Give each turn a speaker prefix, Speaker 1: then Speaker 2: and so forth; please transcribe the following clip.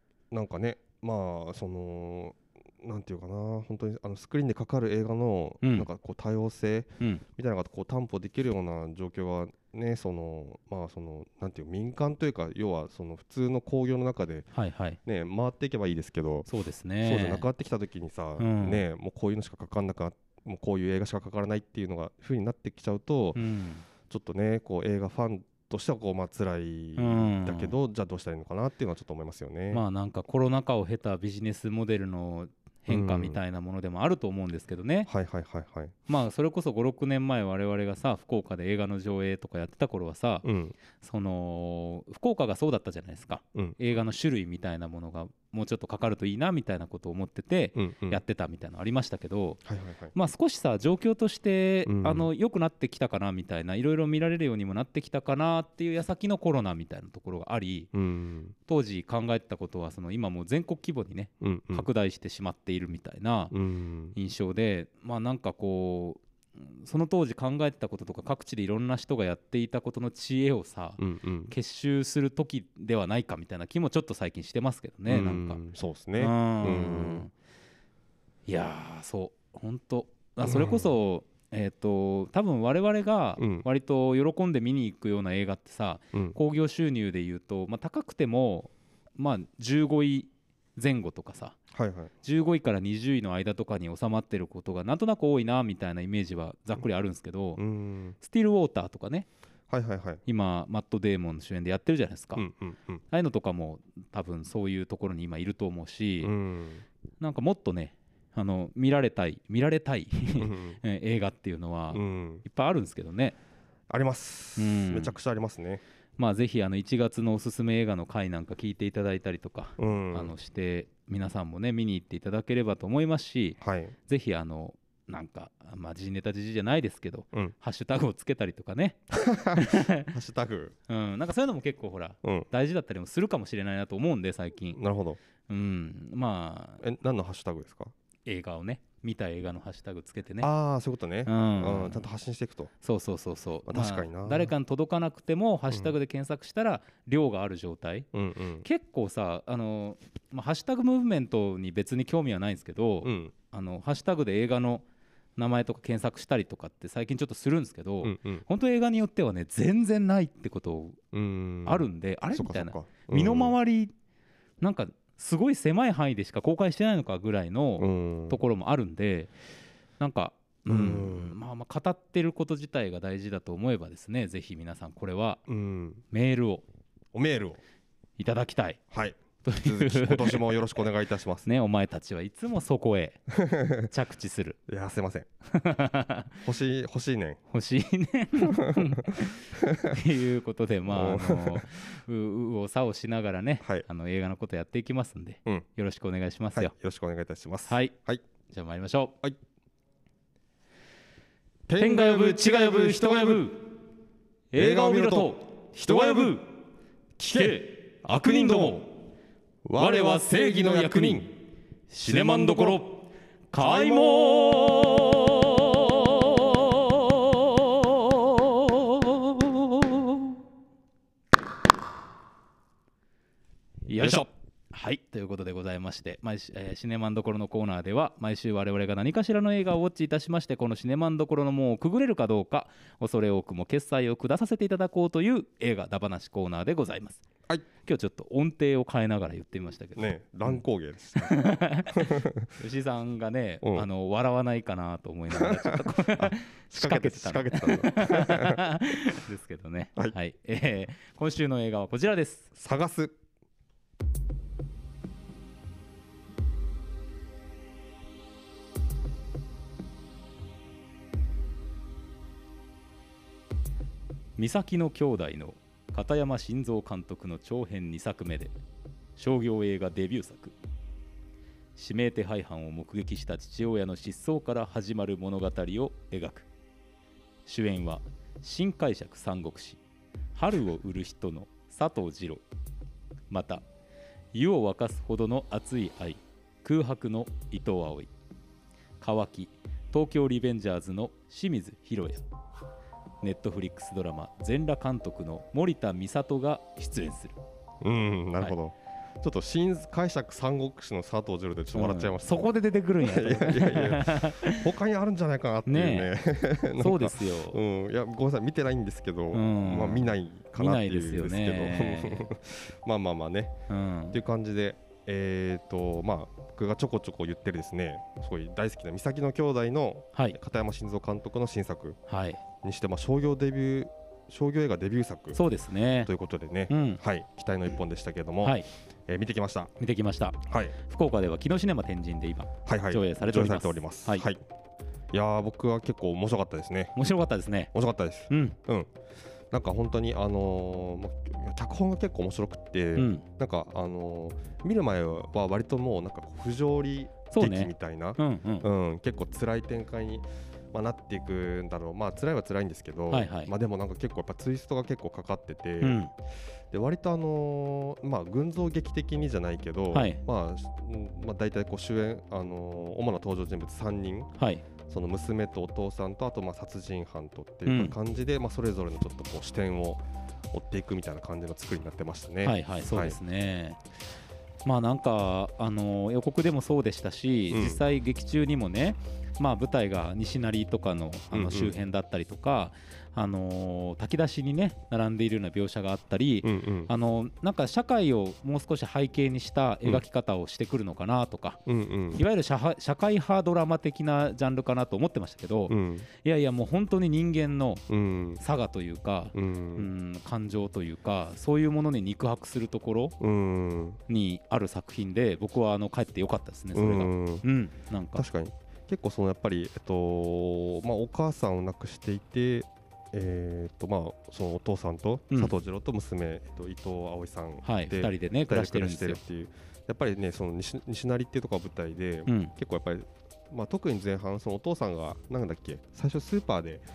Speaker 1: なんかねまあそのなんていうかな本当にあのスクリーンでかかる映画の
Speaker 2: うん
Speaker 1: なんかこう多様性
Speaker 2: うん
Speaker 1: みたいなのがこう担保できるような状況はねそのまあそのなんていう民間というか要はその普通の興行の中で
Speaker 2: はいはい
Speaker 1: ね回っていけばいいですけど
Speaker 2: そうですね
Speaker 1: そうじゃなくなってきた時にさ、
Speaker 2: うん
Speaker 1: ねえもうこういうのしかかかんなくなもうこういう映画しかかからないっていうのが風になってきちゃうと、
Speaker 2: うん
Speaker 1: ちょっとねこう映画ファンとしてはこうまあ辛い
Speaker 2: うん
Speaker 1: だけど、じゃあどうしたらいいのかなっていうのはちょっと思いますよね。
Speaker 2: まあなんかコロナ禍を経たビジネスモデルの変化みたいなものでもあると思うんですけどね、
Speaker 1: はいはいはいはい。
Speaker 2: まあそれこそ56年前我々がさ福岡で映画の上映とかやってた頃はさ、
Speaker 1: うん
Speaker 2: その福岡がそうだったじゃないですか
Speaker 1: うん
Speaker 2: 映画の種類みたいなものがもうちょっとかかるといいなみたいなことを思ってて
Speaker 1: うんうん。
Speaker 2: やってたみたいなのありましたけど、
Speaker 1: はいはいはい。
Speaker 2: まあ少しさ状況として、
Speaker 1: うん
Speaker 2: あの良くなってきたかなみたいないろいろ見られるようにもなってきたかなっていう矢先のコロナみたいなところがあり
Speaker 1: うん
Speaker 2: 当時考えてたことはその今もう全国規模にね
Speaker 1: うんうん。
Speaker 2: 拡大してしまっているみたいな
Speaker 1: うん
Speaker 2: 印象で、まあなんかこううんその当時考えてたこととか各地でいろんな人がやっていたことの知恵をさ、
Speaker 1: うんうん。
Speaker 2: 結集する時ではないかみたいな気もちょっと最近してますけどね、
Speaker 1: う
Speaker 2: なんか。
Speaker 1: そうです
Speaker 2: う
Speaker 1: ね。
Speaker 2: ん
Speaker 1: うん
Speaker 2: いやーそう本当あそれこそ、えっ、と多分我々が
Speaker 1: うん
Speaker 2: 割と喜んで見に行くような映画ってさ
Speaker 1: うん
Speaker 2: 興行収入でいうと、まあ、高くても、まあ、15位前後とかさ、
Speaker 1: はいはい。
Speaker 2: 15位から20位の間とかに収まってることがなんとなく多いなみたいなイメージはざっくりあるんですけど、
Speaker 1: うん
Speaker 2: スティールウォーターとかね
Speaker 1: はいはいはい。
Speaker 2: 今マット・デーモン主演でやってるじゃないですか、
Speaker 1: う
Speaker 2: あ
Speaker 1: んうんうん
Speaker 2: あいうのとかも多分そういうところに今いると思うし、
Speaker 1: うん
Speaker 2: なんかもっとねあの見られたい見られたい
Speaker 1: うん
Speaker 2: え 映画っていうのは
Speaker 1: うんうん
Speaker 2: いっぱいあるんですけどね、
Speaker 1: あります。
Speaker 2: うん
Speaker 1: めちゃくちゃありますね。
Speaker 2: まあぜひあの1月のおすすめ映画の回なんか聞いていただいたりとか、
Speaker 1: うん。
Speaker 2: あのして皆さんもね見に行っていただければと思いますし、
Speaker 1: はい。
Speaker 2: ぜひあのなんか、まあ、時事ネタ時事じゃないですけど、
Speaker 1: うん
Speaker 2: ハッシュタグをつけたりとかね、
Speaker 1: ハッシュタグ。
Speaker 2: うん、なんかそういうのも結構ほら
Speaker 1: うん。
Speaker 2: 大事だったりもするかもしれないなと思うんで最近、
Speaker 1: なるほど。
Speaker 2: うん、まあ
Speaker 1: え何のハッシュタグですか
Speaker 2: 映画をね見た映画のハッシュタグつけてね
Speaker 1: ああそういうことね
Speaker 2: う、
Speaker 1: うん
Speaker 2: ん
Speaker 1: ちゃんと発信していくと
Speaker 2: そうそうそうそう、
Speaker 1: まあ確かにな
Speaker 2: 誰かに届かなくてもハッシュタグで検索したら量がある状態、
Speaker 1: うんうん
Speaker 2: 結構さあの、まあ、ハッシュタグムーブメントに別に興味はないんですけど、
Speaker 1: うん
Speaker 2: あのハッシュタグで映画の名前とか検索したりとかって最近ちょっとするんですけど、
Speaker 1: うんうん
Speaker 2: 本当映画によってはね全然ないってこと
Speaker 1: うん
Speaker 2: あるんで、あれ
Speaker 1: そ
Speaker 2: み
Speaker 1: っか
Speaker 2: たいな
Speaker 1: そっか
Speaker 2: 身の回りなんかすごい狭い範囲でしか公開してないのかぐらい
Speaker 1: うん
Speaker 2: の
Speaker 1: うん
Speaker 2: ところもあるんでなんか、うん
Speaker 1: うん
Speaker 2: まあまあ語ってること自体が大事だと思えばですねぜひ皆さんこれは
Speaker 1: うん
Speaker 2: メールを
Speaker 1: おメールを
Speaker 2: いただきたい
Speaker 1: はい
Speaker 2: と
Speaker 1: 引き続
Speaker 2: い
Speaker 1: き
Speaker 2: う
Speaker 1: 今年もよろしくお願いいたし ます、
Speaker 2: ねお前たちはいつもそこへ着地する
Speaker 1: いやすいません 欲しい欲しいね
Speaker 2: 欲しいね。ということでまああ
Speaker 1: お
Speaker 2: のううおさをしながら ね、
Speaker 1: はい
Speaker 2: あの映画のことやっていきますんで、
Speaker 1: うん
Speaker 2: よろしくお願いします
Speaker 1: はいよ
Speaker 2: よ。
Speaker 1: ろしくお願いいたします
Speaker 2: はいい、
Speaker 1: はい
Speaker 2: じゃあ参りましょう。
Speaker 1: はい
Speaker 2: 天が呼ぶ地が呼ぶ人が呼ぶ映画を見ろと人が呼ぶ聞け悪人ども我は正義の役人シネマンどころ開門よいしょはいということでございまして毎週、えーシネマンどころのコーナーでは毎週我々が何かしらの映画をウォッチいたしましてこのシネマンどころの門をくぐれるかどうか恐れ多くも決済を下させていただこうという映画だ話コーナーでございます、
Speaker 1: はい、
Speaker 2: 今日ちょっと音程を変えながら言ってみましたけど、
Speaker 1: ね乱高下です、
Speaker 2: 牛井さんがね、
Speaker 1: うん
Speaker 2: あの笑わないかなと思いながらちょっとこう 仕掛けてた
Speaker 1: 仕
Speaker 2: の
Speaker 1: 掛けてた んだ
Speaker 2: ですけどね、は
Speaker 1: はいい
Speaker 2: えー今週の映画はこちらです
Speaker 1: 探す
Speaker 2: 三崎の兄弟の片山晋三監督の長編2作目で商業映画デビュー作指名手配犯を目撃した父親の失踪から始まる物語を描く主演は新解釈三国志春を売る人の佐藤二朗また湯を沸かすほどの熱い愛空白の伊藤葵乾き東京リベンジャーズの清水博也ネットフリックスドラマ全裸監督の森田美里が出演する
Speaker 1: うんなるほど、ちょっと新解釈三国志の佐藤二郎でちょっと笑っちゃいました、
Speaker 2: そこで出てくるんやと
Speaker 1: いやいやいや他にあるんじゃないかなっていうねなん か
Speaker 2: そうです
Speaker 1: う
Speaker 2: よ、
Speaker 1: ん、いやごめんなさい見てないんですけど、
Speaker 2: ん
Speaker 1: まあ、見ないかなっていうんですけど
Speaker 2: 見ないですよね
Speaker 1: まあまあまあね
Speaker 2: うん
Speaker 1: っていう感じでえっ、とまあ僕がちょこちょこ言ってるですねすごい大好きな「三崎の兄弟」の
Speaker 2: はい
Speaker 1: 片山晋三監督の新作
Speaker 2: はい
Speaker 1: にして、まあ、商業デビュー商業映画デビュー作
Speaker 2: そうですね
Speaker 1: ということでね、
Speaker 2: うん
Speaker 1: はい、期待の一本でしたけれども、
Speaker 2: はい
Speaker 1: えー見てきました、
Speaker 2: 見てきました
Speaker 1: はい、
Speaker 2: 福岡では木ノシネマ天神で今
Speaker 1: はいはい
Speaker 2: 上映されております
Speaker 1: 上映ます
Speaker 2: は
Speaker 1: はいい、い、やー僕は結構面白かったですね
Speaker 2: 面白かったですね
Speaker 1: 面白かったです
Speaker 2: うん
Speaker 1: うんなんか本当にあのーま脚本が結構面白くって、
Speaker 2: うん
Speaker 1: なんかあのー見る前は割ともうなんかこう不条理
Speaker 2: そう
Speaker 1: 劇み
Speaker 2: ね
Speaker 1: たいな
Speaker 2: うんうん
Speaker 1: うん、結構辛い展開に、まあ、なっていくんだろうまあ辛いは辛いんですけど、
Speaker 2: はいはい
Speaker 1: まあ、でもなんか結構やっぱツイストが結構かかってて、
Speaker 2: うん
Speaker 1: で割とあのーまあ群像劇的にじゃないけど、
Speaker 2: はい
Speaker 1: まあしうんまあ、大体こう主演、あのー主な登場人物3人
Speaker 2: はい
Speaker 1: その娘とお父さんとあとまあ殺人犯とって
Speaker 2: うん
Speaker 1: いう感じで、まあ、それぞれのちょっとこう視点を追っていくみたいな感じの作りになってましたね。
Speaker 2: はいはいそうですね、まあなんかあの予告でもそうでしたし、
Speaker 1: うん
Speaker 2: 実際劇中にもねまあ舞台が西成とかのあ
Speaker 1: うんう
Speaker 2: の
Speaker 1: ん
Speaker 2: 周辺だったりとか、あの炊き出しにね並んでいるような描写があったり、
Speaker 1: うんうん
Speaker 2: あのなんか社会をもう少し背景にした描き方をしてくるのかなとか、
Speaker 1: うんうん
Speaker 2: いわゆる社は社会派ドラマ的なジャンルかなと思ってましたけど、
Speaker 1: う
Speaker 2: い
Speaker 1: ん
Speaker 2: やいやもう本当に人間の
Speaker 1: うん
Speaker 2: 差がというか、
Speaker 1: う
Speaker 2: うんん、感情というかそういうものに肉薄するところ
Speaker 1: うん
Speaker 2: にある作品で僕はあの帰ってよかったですねそれがうん、
Speaker 1: うん
Speaker 2: なんか
Speaker 1: 確かに結構そのやっぱり、えっとまあ、お母さんを亡くしていて、えーっとまあ、そのお父さんと
Speaker 2: うん
Speaker 1: 佐藤二朗と娘、えっと、伊藤葵さん
Speaker 2: はい
Speaker 1: で
Speaker 2: 二人でね暮らしてるんですよ
Speaker 1: 二人で暮らってるっていうやっぱりねその西西成っていうとこが舞台で、
Speaker 2: うん
Speaker 1: 結構やっぱり、まあ、特に前半そのお父さんがなんだっけ最初スーパーで